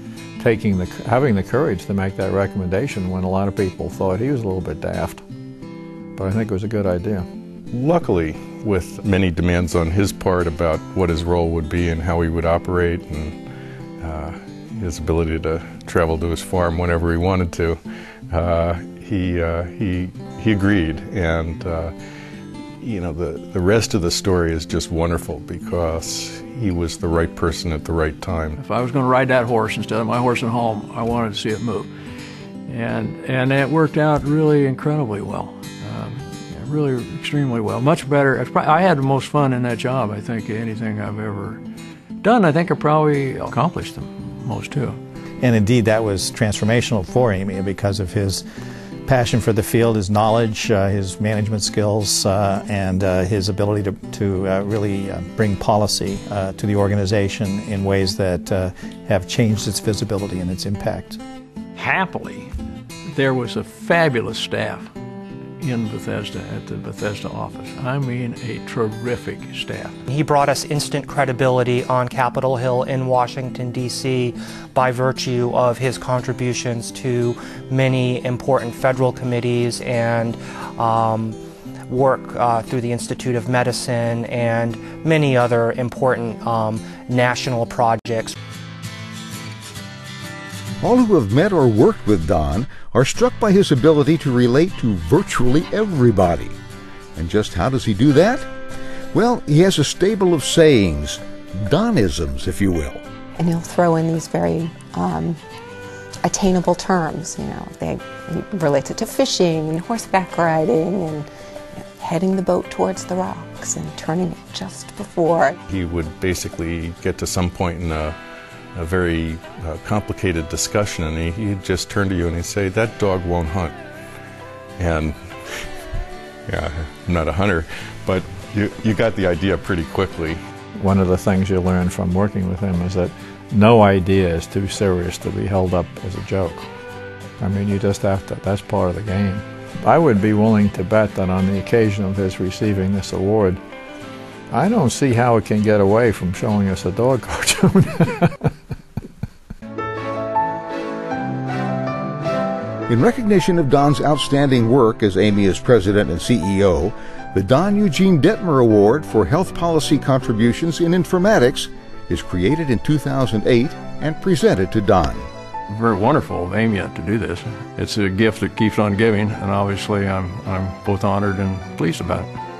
taking the, having the courage to make that recommendation when a lot of people thought he was a little bit daft but I think it was a good idea. Luckily, with many demands on his part about what his role would be and how he would operate and uh, his ability to travel to his farm whenever he wanted to, uh, he, uh, he, he agreed. And, uh, you know, the, the rest of the story is just wonderful because he was the right person at the right time. If I was going to ride that horse instead of my horse at home, I wanted to see it move. And, and it worked out really incredibly well really extremely well. Much better. I had the most fun in that job, I think, anything I've ever done. I think I probably accomplished the most too. And indeed, that was transformational for AMIA because of his passion for the field, his knowledge, uh, his management skills, uh, and uh, his ability to, to uh, really uh, bring policy uh, to the organization in ways that have changed its visibility and its impact. Happily, there was a fabulous staff in Bethesda at the Bethesda office. I mean, a terrific staff. He brought us instant credibility on Capitol Hill in Washington, D.C., by virtue of his contributions to many important federal committees and um, work uh, through the Institute of Medicine and many other important um, national projects. All who have met or worked with Don are struck by his ability to relate to virtually everybody. And just how does he do that? Well, he has a stable of sayings, Donisms, if you will. And he'll throw in these very um, attainable terms. You know, they relate it to fishing and horseback riding and heading the boat towards the rocks and turning it just before. He would basically get to some point in a, a very uh, complicated discussion and he, he'd just turn to you and he'd say, That dog won't hunt. And yeah, I'm not a hunter, but you, you got the idea pretty quickly. One of the things you learn from working with him is that no idea is too serious to be held up as a joke. I mean, you just have to, that's part of the game. I would be willing to bet that on the occasion of his receiving this award, I don't see how it can get away from showing us a dog cartoon. In recognition of Don's outstanding work as AMIA's president and CEO, the Don Eugene Detmer Award for Health Policy Contributions in Informatics is created in 2008 and presented to Don. Very wonderful of AMIA to do this. It's a gift that keeps on giving, and obviously I'm, I'm both honored and pleased about it.